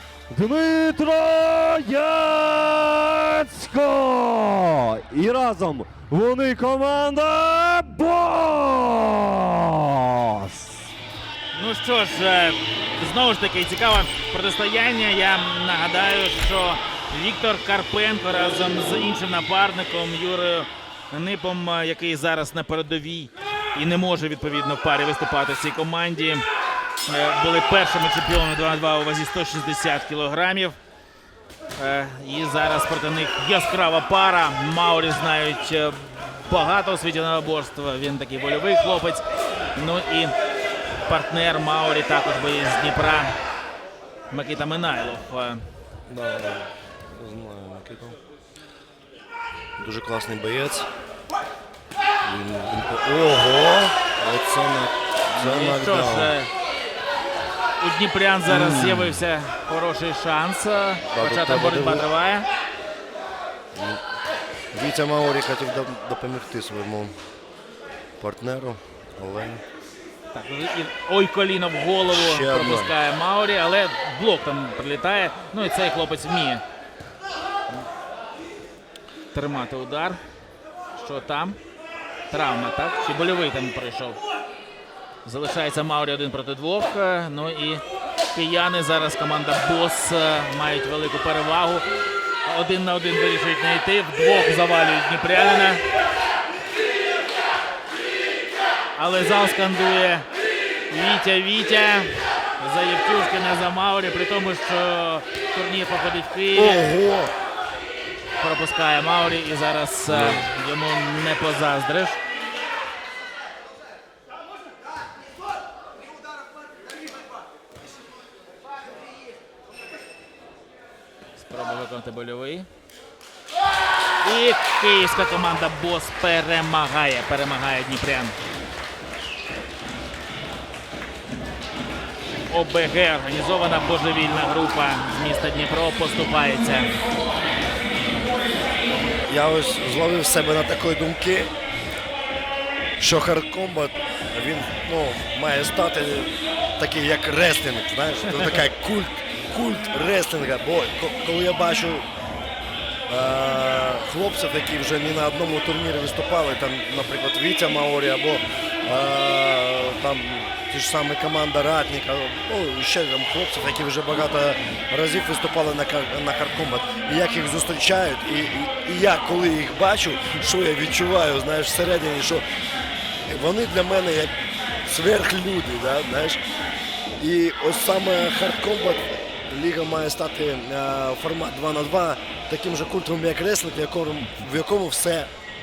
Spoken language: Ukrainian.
Дмитро Яцько! І разом вони команда Бос! Ну що ж, е, знову ж таки цікаве протистояння. Я нагадаю, що Віктор Карпенко разом з іншим напарником Юрою Нипом, е, який зараз на передовій і не може відповідно в парі виступати в цій команді, е, були першими чемпіонами 2-2 у вазі 160 кілограмів. Е, І зараз проти них яскрава пара. Маурі знають багато у світі наборства. Він такий вольовий хлопець. Ну і партнер Маурі також боєць з Дніпра Микита Минайлов. Е, Да, да, знаю Микиту. Дуже класний боєць. Він, він по- Ого! Оце на це І що ж, нокдаун. е, у Дніпрян зараз з'явився хороший шанс. е, Хоча там треба боротьба триває. Вітя Маорі хотів доп- допомогти своєму партнеру, але Так, і- ой, коліно в голову Ще пропускає Маурі, але блок там прилітає. Ну і цей хлопець вміє тримати удар. Що там? Травма, так? Чи больовий там пройшов? Залишається Маурі один проти двох. Е, Ну і кияни зараз команда Бос е, мають велику перевагу. Один на один вирішують не йти. Вдвох завалюють Дніпрянина. Але зал скандує Вітя, Вітя. за Євтюшкина, за Маурі, при тому, що турнір проходить в Києві. Ого! Пропускає Маурі і зараз е, йому не позаздриш. Спроба виконати больовий. І київська команда Бос перемагає. Перемагає Дніпрян. ОБГ, організована божевільна група з міста Дніпро, поступається. Я ось зловив себе на такої думки, що хардкомбат він ну, має стати такий як реслінг, знаєш, така культ, культ реслінга. Бо коли я бачу е, хлопців, які вже ні на одному турнірі виступали, там, наприклад, Вітя Маорі або е, там ті ж самі команда Ратника, ну ще там хлопців, які вже багато разів виступали на, на хардкомбат. Як їх зустрічають, і, і, і я коли їх бачу, що я відчуваю, знаєш, всередині, що вони для мене як сверхлюди, да, знаєш. І ось саме хардкомбат ліга має стати е, формат 2 на 2 таким же культовим, як реслинг, в якому, в якому все